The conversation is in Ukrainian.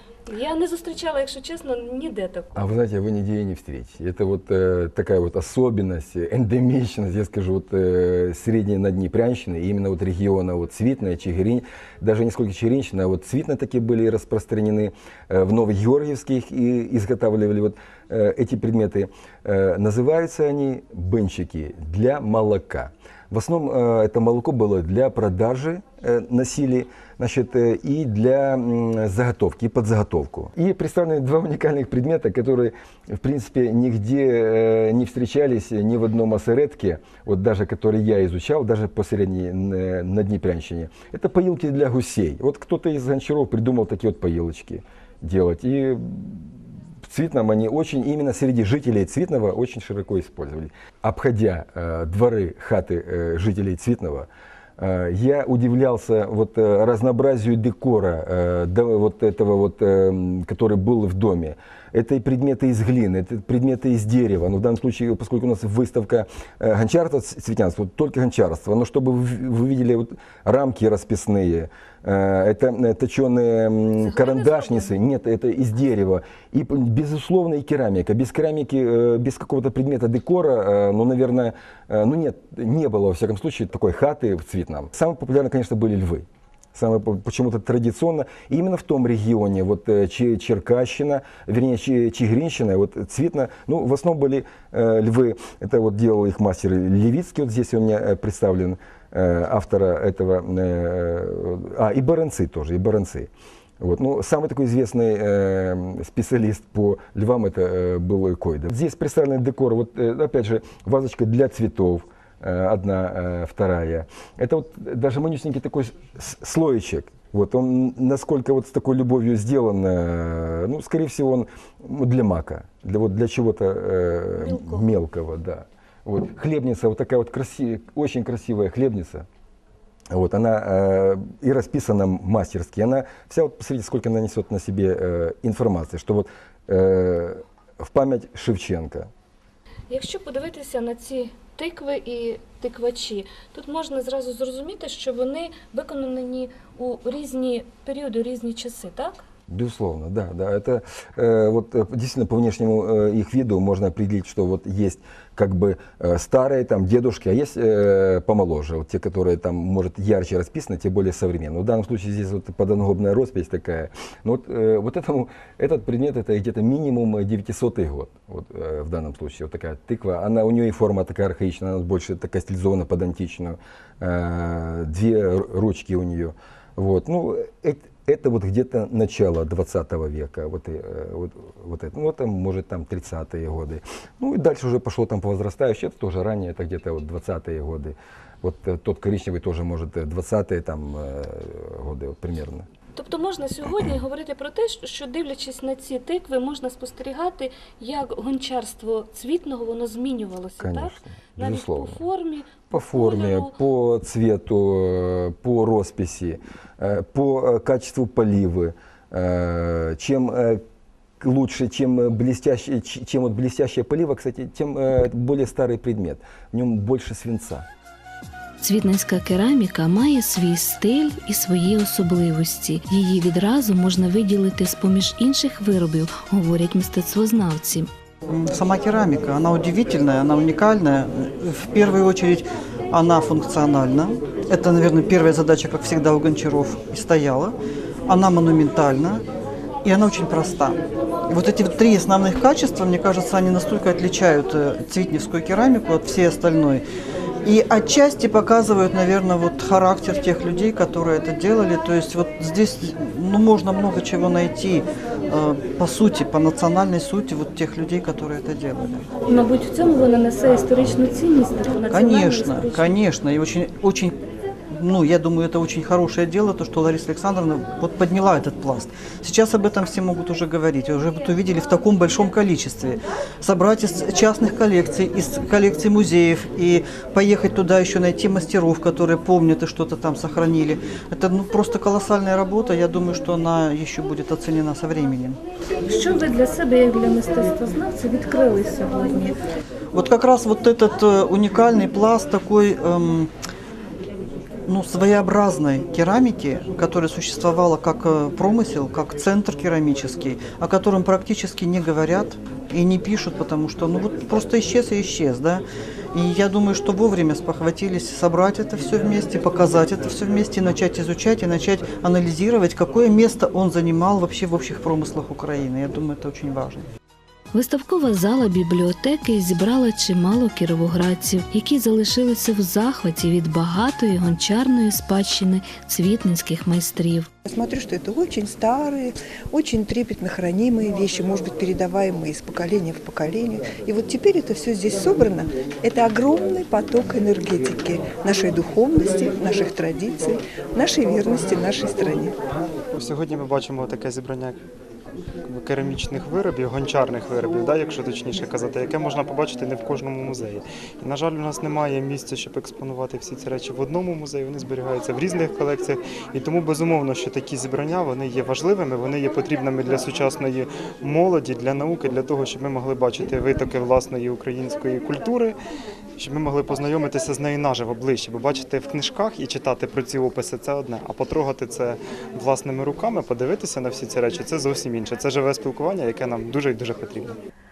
Я не зустрічала, якщо честно, ніде такого. А вы знаете, вы нигде не встретите. Это вот э, е, такая вот особенность, эндемичность, я скажу, вот э, средней на дне прянщины, именно от региона вот Цвитная, Чигирин, даже не сколько Чигиринщина, а вот Цвитная такие были распространены э, е, в Новогеоргиевских и изготавливали вот э, е, эти предметы. Э, называются они бенчики для молока. В основном э, это молоко было для продажи э, насилий значит, э, и для заготовки, и под заготовку. И представлены два уникальных предмета, которые, в принципе, нигде не встречались, ни в одном осередке, вот даже который я изучал, даже по средней, на Днепрянщине. Это поилки для гусей. Вот кто-то из гончаров придумал такие вот поилочки делать. И Цвитном они очень, именно среди жителей Цвитного очень широко использовали. Обходя э, дворы, хаты э, жителей Цвитного, Э, Я удивлялся вот э, разнообразию декора, э, да, вот этого вот, эм, который был в доме. Это и предметы из глины, это предметы из дерева. Но в данном случае, поскольку у нас выставка э, гончарства, цветянства, только гончарство. Но чтобы вы вы видели вот рамки расписные, э, это точеные глины карандашницы, нет, это из дерева. И, безусловно, и керамика. Без керамики, э, без какого-то предмета декора, э, ну, наверное, э, ну нет, не было, во всяком случае, такой хаты в Цветном. Самые популярные, конечно, были львы. Самое по- почему-то традиционно. И именно в том регионе, вот э, Че- Черкащина, вернее, Чигиринщина, вот Цветно, ну, в основном были э, львы. Это вот делал их мастер Левицкий, вот здесь у меня э, представлен э, автора этого, э, а, и баранцы тоже, и баранцы. Вот. Ну, самый такой известный э, специалист по львам это э, был Койда. Здесь представлен декор, вот э, опять же, вазочка для цветов, э, одна, э, вторая. Это вот даже манюсенький такой слоечек. Вот он насколько вот с такой любовью сделан, э, ну, скорее всего, он для мака, для, вот, для чего-то э, Мелкого. мелкого, да. Вот. Хлебница, вот такая вот красивая, очень красивая хлебница. Вот, она э, и расписана мастерски. Она вся, вот посмотрите, сколько она несет на себе э, информации, что вот э, в память Шевченка. Якщо подивитися на ці тикви і тиквачі, тут можна зразу зрозуміти, що вони виконані у різні періоди, у різні часи, так? Безусловно, да, да. Это э, вот э, действительно по внешнему э, их виду можно определить, что вот есть как бы э, старые там дедушки, а есть э, помоложе, вот те, которые там может ярче расписаны, те более современные. В данном случае здесь вот подангобная роспись такая. Но вот, э, вот этому этот предмет это где-то минимум 900 год. Вот э, в данном случае вот такая тыква, она у нее и форма такая архаичная, она больше такая стилизована под античную. Э, две ру- ручки у нее. Вот, ну, это, это вот где-то начало 20 века, вот, э, вот, вот это, ну, там, может, там 30-е годы. Ну, и дальше уже пошло там по возрастающей, это тоже ранее, это где-то вот 20-е годы. Вот э, тот коричневий тоже, може, 20-ті э, там годи, от, примерно. Тобто можна сьогодні говорити про те, що дивлячись на ці тикви, можна спостерігати, як гончарство цвітного воно змінювалося, Конечно, так навіть безусловно. по формі, по форме, по цвету, э, по росписи, э, по э, качеству поливы. Чем лучше, чем блестящий, чем вот блестящая полива, кстати, тем более старый предмет. В нем больше свинца. Цвітницька кераміка має свій стиль і свої особливості. Її відразу можна виділити з поміж інших виробів, говорять мистецтвознавці. Сама керамика, она удивительная, она уникальная. В первую очередь она функциональна. Это, наверное, первая задача, как всегда у гончаров, и стояла. Она монументальна, и она очень проста. Вот эти три основных качества, мне кажется, они настолько отличают э, цвитневскую керамику от всей остальной. И отчасти показывают, наверное, вот характер тех людей, которые это делали. То есть вот здесь ну, можно много чего найти э, по сути, по национальной сути вот тех людей, которые это делали. Ну, мабуть, в цьому вона несе історичну цінність. Конечно, конечно, и очень, очень ну, я думаю, это очень хорошее дело, то, что Лариса Александровна вот подняла этот пласт. Сейчас об этом все могут уже говорить, уже вот увидели в таком большом количестве. Собрать из частных коллекций, из коллекций музеев и поехать туда еще найти мастеров, которые помнят и что-то там сохранили. Это ну, просто колоссальная работа, я думаю, что она еще будет оценена со временем. Что вы для себя, як для мистецтвознавця, відкрили сьогодні? Вот как раз вот этот э, уникальный пласт такой... Эм, ну, своеобразной керамики, которая существовала как э, промысел, как центр керамический, о котором практически не говорят и не пишут, потому что ну, вот просто исчез и исчез. Да? И я думаю, что вовремя спохватились собрать это все вместе, показать это все вместе, начать изучать и начать анализировать, какое место он занимал вообще в общих промыслах Украины. Я думаю, это очень важно. Виставкова зала бібліотеки зібрала чимало кіровоградців, які залишилися в захваті від багатої гончарної спадщини цвітницьких майстрів. Смотрю, что это очень старые, очень трепетно хранимые вещи, может быть, передаваемые из поколения в поколение. И вот теперь это все здесь собрано. Это огромный поток энергетики нашей духовности, наших традиций, нашей верности, нашей стране. Сьогодні ми бачимо таке зібрання, як керамічних виробів, гончарних виробів, да, якщо точніше казати, яке можна побачити не в кожному музеї. І, на жаль, у нас немає місця, щоб експонувати всі ці речі в одному музеї. Вони зберігаються в різних колекціях. І тому безумовно, що такі зібрання вони є важливими, вони є потрібними для сучасної молоді, для науки, для того, щоб ми могли бачити витоки власної української культури, щоб ми могли познайомитися з нею наживо ближче. Бо бачити в книжках і читати про ці описи це одне, а потрогати це власними руками, подивитися на всі ці речі це зовсім інше. Це живе спілкування, яке нам дуже і дуже потрібно.